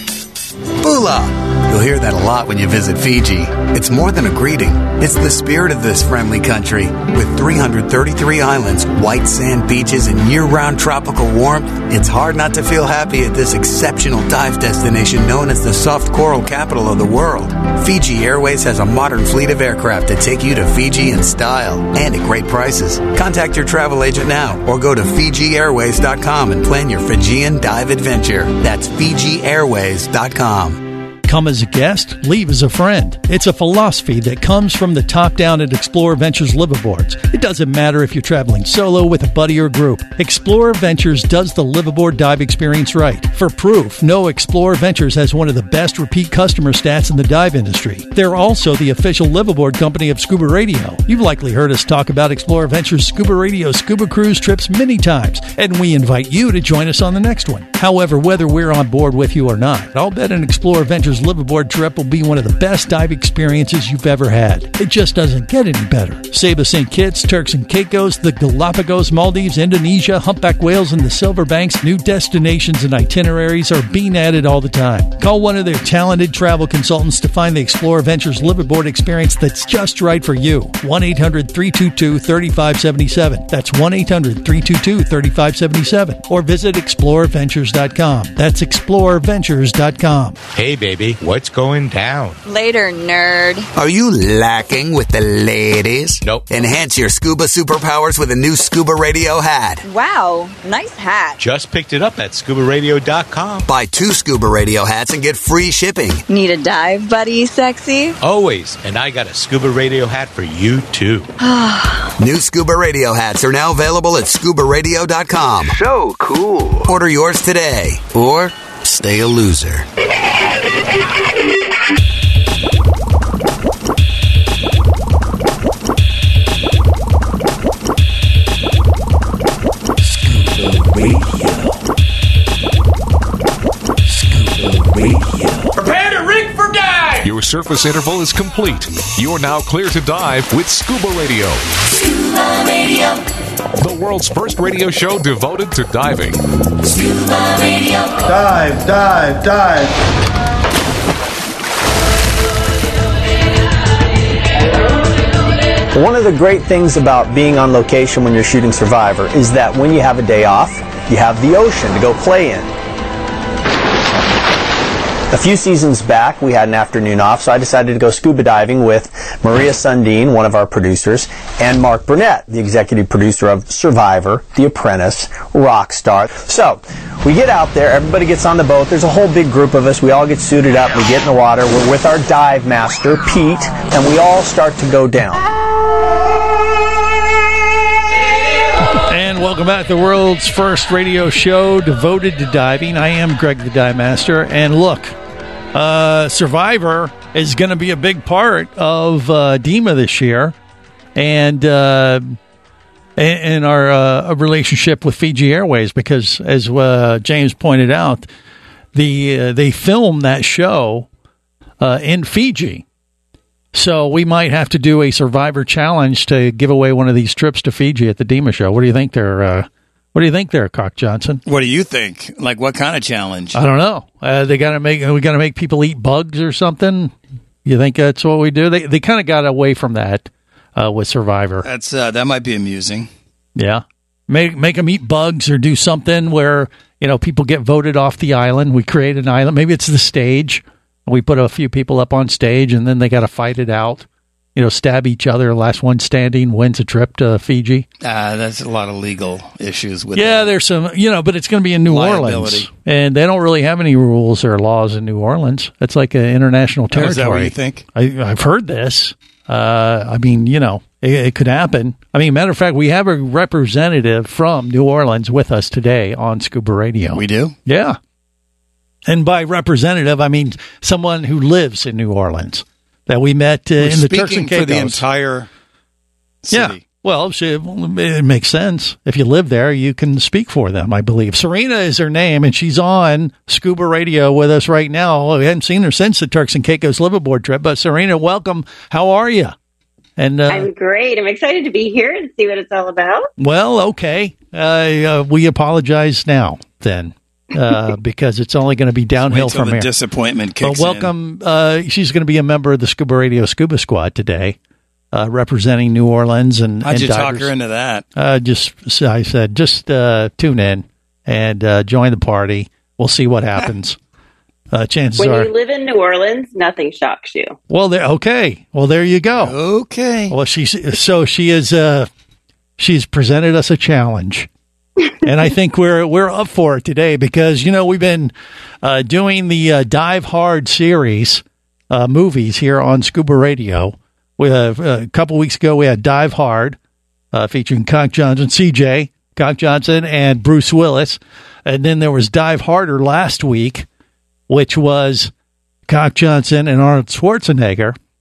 Bula. You'll hear hear that a lot when you visit Fiji. It's more than a greeting, it's the spirit of this friendly country. With 333 islands, white sand beaches, and year round tropical warmth, it's hard not to feel happy at this exceptional dive destination known as the soft coral capital of the world. Fiji Airways has a modern fleet of aircraft to take you to Fiji in style and at great prices. Contact your travel agent now or go to FijiAirways.com and plan your Fijian dive adventure. That's FijiAirways.com. Come as a guest, leave as a friend. It's a philosophy that comes from the top down at Explorer Ventures liveaboards. It doesn't matter if you're traveling solo with a buddy or group. Explorer Ventures does the liveaboard dive experience right. For proof, no Explorer Ventures has one of the best repeat customer stats in the dive industry. They're also the official liveaboard company of Scuba Radio. You've likely heard us talk about Explorer Ventures Scuba Radio scuba cruise trips many times, and we invite you to join us on the next one. However, whether we're on board with you or not, I'll bet an Explorer Ventures liveaboard trip will be one of the best dive experiences you've ever had. It just doesn't get any better. Save us St. Kitts, Turks and Caicos, the Galapagos, Maldives, Indonesia, humpback whales, and the Silver Banks, new destinations and itineraries are being added all the time. Call one of their talented travel consultants to find the Explorer Ventures liveaboard experience that's just right for you. 1 800 322 3577. That's 1 800 322 3577. Or visit exploreventures.com. That's exploreventures.com. Hey, baby, what's going down? Later, nerd. Are you lacking with the ladies? Nope. Enhance your scuba superpowers with a new scuba radio hat. Wow, nice hat. Just picked it up at scubaradio.com. Buy two scuba radio hats and get free shipping. Need a dive, buddy, sexy? Always, and I got a scuba radio hat for you too. New scuba radio hats are now available at scubaradio.com. So cool. Order yours today or stay a loser. Your surface interval is complete. You're now clear to dive with Scuba Radio. The world's first radio show devoted to diving. Dive, dive, dive. One of the great things about being on location when you're shooting Survivor is that when you have a day off, you have the ocean to go play in. A few seasons back, we had an afternoon off, so I decided to go scuba diving with Maria Sundin, one of our producers, and Mark Burnett, the executive producer of Survivor, The Apprentice, Rockstar. So, we get out there, everybody gets on the boat, there's a whole big group of us, we all get suited up, we get in the water, we're with our dive master, Pete, and we all start to go down. And welcome back to the world's first radio show devoted to diving. I am Greg the Dive Master. And look, uh, Survivor is going to be a big part of uh, DEMA this year and, uh, and, and our uh, relationship with Fiji Airways because, as uh, James pointed out, the uh, they filmed that show uh, in Fiji. So we might have to do a survivor challenge to give away one of these trips to Fiji at the Dima show. What do you think there? Uh, what do you think there, Cock Johnson? What do you think? Like, what kind of challenge? I don't know. Uh, they got to make we got to make people eat bugs or something. You think that's what we do? They they kind of got away from that uh, with Survivor. That's uh, that might be amusing. Yeah, make make them eat bugs or do something where you know people get voted off the island. We create an island. Maybe it's the stage. We put a few people up on stage, and then they got to fight it out. You know, stab each other. Last one standing wins a trip to Fiji. Uh, that's a lot of legal issues with. Yeah, that. there's some, you know, but it's going to be in New Orleans, Liability. and they don't really have any rules or laws in New Orleans. That's like an international Oh, territory. is that what you think? I, I've heard this. Uh, I mean, you know, it, it could happen. I mean, matter of fact, we have a representative from New Orleans with us today on Scuba Radio. We do. yeah. And by representative, I mean someone who lives in New Orleans that we met uh, in the Speaking Turks and for Caicos. the entire yeah. city. Well, she, it makes sense. If you live there, you can speak for them, I believe. Serena is her name, and she's on Scuba Radio with us right now. We haven't seen her since the Turks and Caicos liveaboard trip, but Serena, welcome. How are you? And uh, I'm great. I'm excited to be here and see what it's all about. Well, okay. Uh, uh, we apologize now then uh, because it's only going to be downhill Wait till from the here. disappointment But kicks welcome. Uh, she's going to be a member of the Scuba Radio Scuba Squad today, uh, representing New Orleans and. in. How'd and you talk divers. her into that? Uh, just so I said, just uh, tune in and uh, join the party. We'll see what happens. uh, chances When are, you live in New Orleans, nothing shocks you. well, there. Okay. Well, there you go. Okay. Well, she's so she is. Uh, she's presented us a challenge, and I think we're we're up for it today because you know we've been uh, doing the uh, Dive Hard series uh, movies here on Scuba Radio. We have, uh, a couple weeks ago we had Dive Hard uh, featuring Conk Johnson, CJ Conk Johnson, and Bruce Willis, and then there was Dive Harder last week, which was Cock Johnson and Arnold Schwarzenegger.